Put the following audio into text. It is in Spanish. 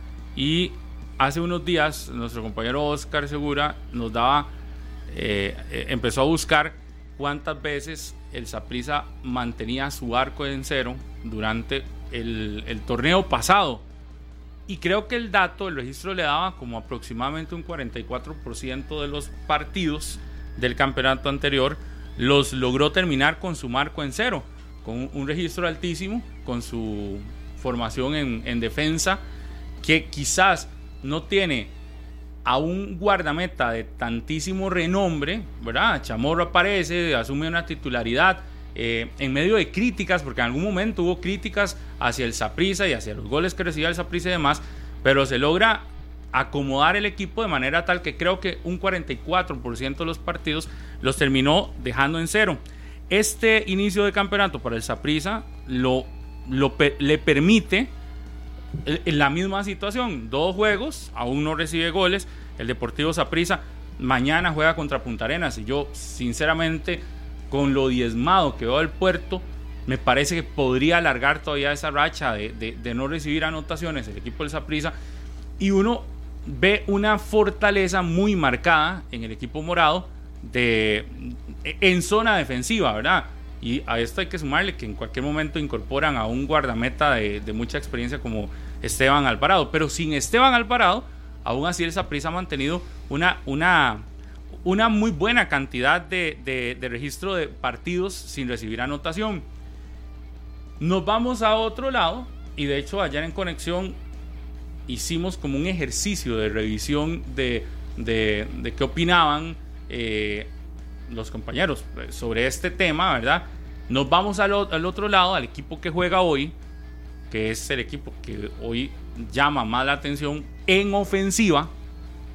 Y hace unos días nuestro compañero Oscar Segura nos daba, eh, eh, empezó a buscar cuántas veces el Saprisa mantenía su arco en cero durante el- el torneo pasado. Y creo que el dato, el registro le daba como aproximadamente un 44% de los partidos del campeonato anterior, los logró terminar con su marco en cero, con un- un registro altísimo, con su formación en, en defensa, que quizás no tiene a un guardameta de tantísimo renombre, ¿verdad? Chamorro aparece, asume una titularidad eh, en medio de críticas, porque en algún momento hubo críticas hacia el Saprisa y hacia los goles que recibía el Saprisa y demás, pero se logra acomodar el equipo de manera tal que creo que un 44% de los partidos los terminó dejando en cero. Este inicio de campeonato para el Saprisa lo, lo pe- le permite el- Eh, en la misma situación, dos juegos, aún no recibe goles. El Deportivo Saprissa mañana juega contra Punta Arenas y yo, sinceramente, con lo diezmado que veo el puerto, me parece que podría alargar todavía esa racha de, de- de no recibir anotaciones el equipo del Saprissa. Y uno ve una fortaleza muy marcada en el equipo morado de, en zona defensiva, ¿verdad? Y a esto hay que sumarle que en cualquier momento incorporan a un guardameta de, de mucha experiencia como Esteban Alvarado. Pero sin Esteban Alvarado, aún así el Saprissa ha mantenido una, una, una muy buena cantidad de, de- de registro de partidos sin recibir anotación. Nos vamos a otro lado y de hecho ayer en conexión hicimos como un ejercicio de revisión de, de- de qué opinaban eh, los compañeros eh, sobre este tema, ¿verdad? Nos vamos al, o- al otro lado, al equipo que juega hoy, que es el equipo que hoy llama más la atención en ofensiva.